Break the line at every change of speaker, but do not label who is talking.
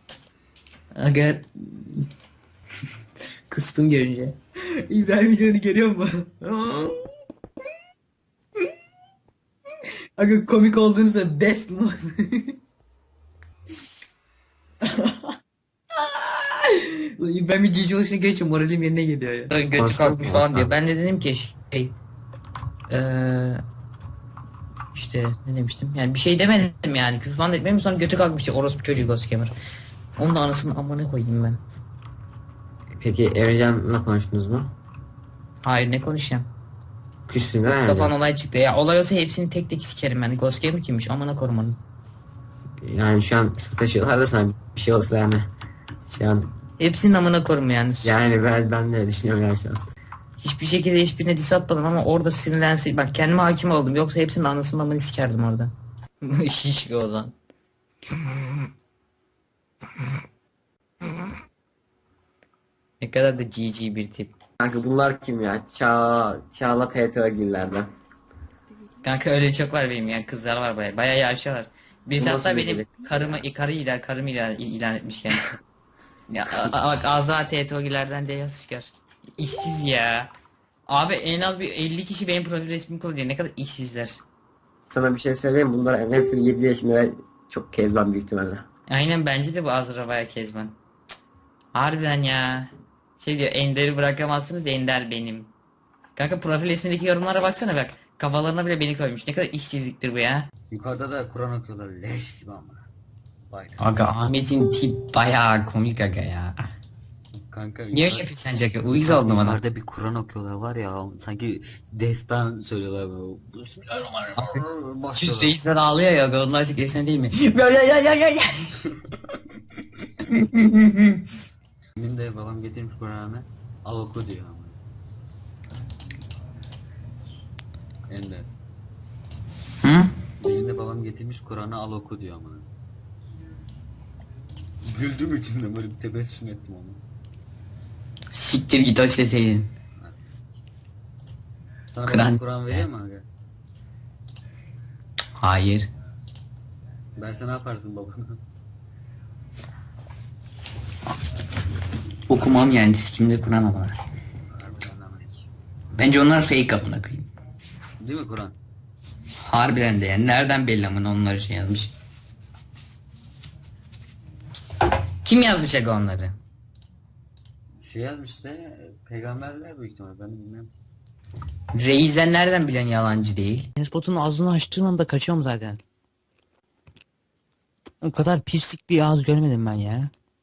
Aga kustum görünce. İbrahim videonu görüyor musun? Aga komik olduğunuzda best mu? Ulan İbrahim bir cici oluşuna geçince moralim yerine geliyor ya. Kalkmış
mu?
falan diyor.
Ha.
Ben de dedim ki şey eee işte ne demiştim yani bir şey demedim yani küfür falan etmedim sonra götü kalkmıştı orospu çocuğu Goskemer. Onun da anasını amına koyayım ben.
Peki Emrecan'la konuştunuz mu?
Hayır ne konuşacağım.
Küstün değil mi?
Kafan olay çıktı ya olay olsa hepsini tek tek sikerim yani Goskemer kimmiş amına korumanın.
Yani şu an sıkı taşıyorlar da sana bir şey olsa yani. Şu an
Hepsinin amına korum yani.
yani ben, ben de düşünüyorum yani şu an.
Hiçbir şekilde hiçbirine diss atmadım ama orada sinirlensin. Bak kendime hakim oldum. Yoksa hepsinin anasını amını sikerdim orada. Be Ozan. ne kadar da GG bir tip.
Kanka bunlar kim ya? Çağ, Çağla TTO gillerden.
Kanka öyle çok var benim yani kızlar var baya. Baya yaşıyorlar. Biz
Bu
hatta benim
biri?
karımı, karı ilan, karımı ilan, ilan etmiş kendisi. ya bak Azra TTO'gilerden de yaz çıkar. İşsiz ya. Abi en az bir 50 kişi benim profil resmimi kullanıyor. Ne kadar işsizler.
Sana bir şey söyleyeyim mi? Bunlar hepsi 7 yaşında ve çok kezban büyük ihtimalle.
Aynen bence de bu Azra baya kezban. Cık. Harbiden ya. Şey diyor Ender'i bırakamazsınız Ender benim. Kanka profil ismindeki yorumlara baksana bak. Kafalarına bile beni koymuş. Ne kadar işsizliktir bu ya.
Yukarıda da Kur'an okuyorlar leş gibi ama.
Aga Ahmet'in tip bayağı komik aga ya.
Kanka
Niye
yukarı-
yapıyorsun sence aga? Uyuz oldum bana.
Yukarıda bir Kur'an okuyorlar var ya sanki destan söylüyorlar böyle. Bismillahirrahmanirrahim.
Şu
Başlıyorlar.
reisler ağlıyor ya onlar çok efsane değil mi? Ya ya ya ya ya ya.
Benim de babam getirmiş Kur'an'ı. Al oku diyor ama. Ender.
Hı?
Benim de babam getirmiş Kur'an'ı al oku diyor ama. Güldüm içimde böyle bir tebessüm ettim onu.
Siktir git o deseydin.
Sana
Kur'an-
Kur'an veriyor mu aga?
Hayır.
Verse ne yaparsın babana?
Okumam yani sikimde Kur'an ama.
Harbiden ama.
Bence onlar fake amına koyayım.
Değil mi Kur'an?
Harbiden de yani nereden belli amına onları şey yazmış. Kim yazmış aga onları?
Şey yazmış da peygamberler büyük ihtimal ben bilmem.
Reizen nereden bilen yalancı değil? Spot'un ağzını açtığın anda kaçıyorum zaten. O kadar pislik bir ağız görmedim ben ya.